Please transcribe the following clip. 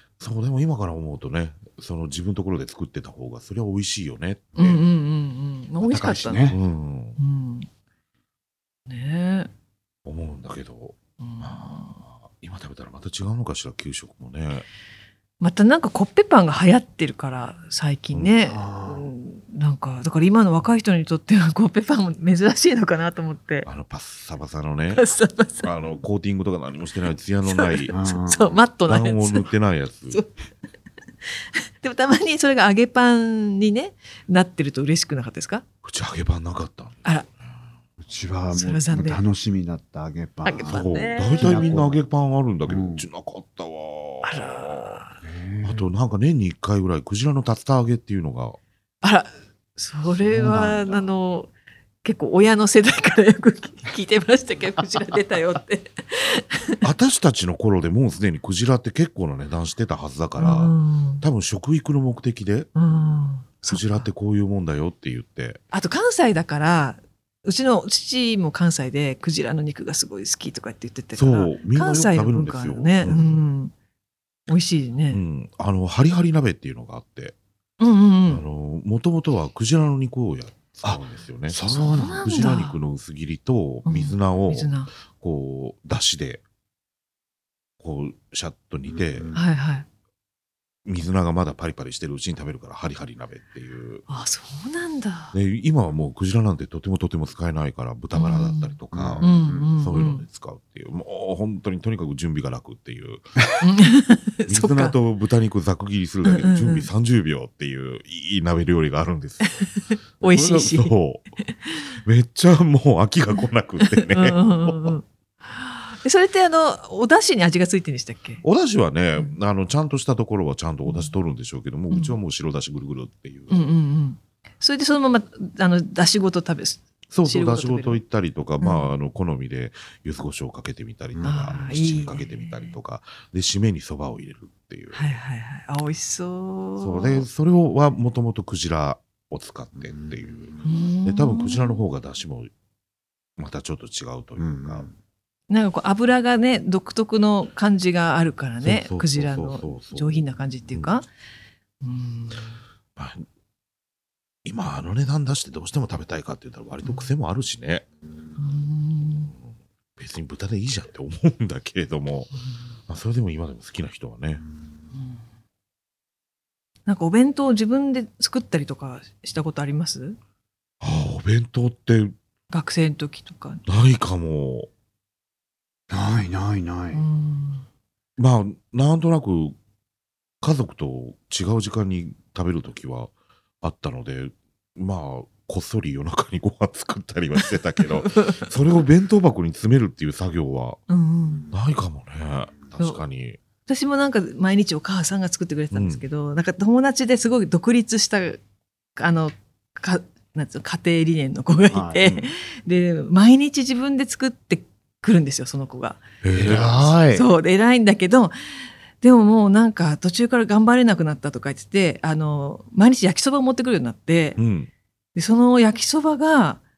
そうでも今から思うとねその自分のところで作ってた方がそれは美味しいよねって、うんうんうんうん。まあ、美味しかった高いしね。ねうんうん。ねえ。思うんだけどうんまあ今食べたらまた違うのかしら給食もねまたなんかコッペパンが流行ってるから最近ね、あーうんなんかだから今の若い人にとってはコッペパンも珍しいのかなと思ってあのパッサパサのねパッサパサあの、コーティングとか何もしてない、ツヤのない、うんそうマットな卵や黄つ塗ってないやつそう。でもたまにそれが揚げパンにねなってると嬉しくなかったですかうち揚げパンなかった。あらうちはもそれは残う念楽しみだった揚げパン揚げパンそう。ね大体みんな揚げパンあるんだけど、うんうちなかったわ。あらねあとなんか年に一回ぐらいクジラの竜田揚げっていう のがあらそれはそうなんだあの結構親の世代からよく聞いてましたけどこちら出たよ って私たちの頃でもうすでにクジラって結構な値段してたはずだから、うん多分食育の目的でうんクジラってこういうもんだよって言ってあと関西だからうちの父も関西でクジラの肉がすごい好きとかって言ってたかそらうみんなよ関く西食の文べるんで化あすよるね、ううんん美味しいうね、んあのハリハリ鍋っていうのがあってうん、うんうあんのもともとはクジラの肉をや使うんですよねそそううなんだクジラ肉の薄切りと水菜を水菜こうだしでこうシャッと煮てうんはいはい水菜がまだパリパリしてるうちに食べるからハリハリ鍋っていうあそうなんだ、で今はもうクジラなんてとてもとても使えないから豚バラだったりとか、うんうんうん、そういうので使うっていう、もう本当にとにかく準備が楽っていううんそ水っ菜かと豚肉ざく切りするだけうんでうんう準ん備30秒っていういい鍋料理があるんですよ 美味しいしそれがそうめっちゃもう飽きが来な くってね、うんうんうんうんでそれってあのお出汁に味がついてるんでしたっけお出汁はねう、あの、ちゃんとしたところはちゃんとお出汁取るんでしょうけども、ううんちはもう白だしぐるぐるっていう。うんうんうんそれでそのままあの出汁ごと食べすそうそ汁う、ご出と汁ごといったりとか、んまあ、あの、好みで、柚子胡椒かけてみたりとあか、ー七味かけてみたりとか、で、締めにそばを入れるっていう。はいはいはいあ美味しそうそうで、それをはもともとクジラを使ってっていう。うんで、多分クジラの方が出汁も、またちょっと違うというか。なんかこう油がね独特の感じがあるからねそうそうそうそうクジラの上品な感じっていうか、うんまあ今、あの値段出してどうしても食べたいかって言ったら、割と癖もあるしね。うん別に豚でいいじゃんって思うんだけれども。まあ、それでも今でも好きな人はね。うんなんかお弁当を自分で作ったりとかしたことありますああ、お弁当って学生の時とか、ないかも。ないないない、うんまあ、なんとなく、家族と違う時間に食べるときはあったので、まあ、こっそり夜中にご飯作ったりはしてたけど、それを弁当箱に詰めるっていう作業はうんうんないかもね。確かに。私もなんか毎日お母さんが作ってくれてたんですけど、なんか友達ですごい独立したあのかなんつうの家庭理念の子がいて、はいうん で毎日自分で作ってくるんですよその子が。え偉いそうで偉いんだけどでももうなんか途中から頑張れなくなったとか言っててあの毎日焼きそばを持ってくるようになってうん。でその焼きそばが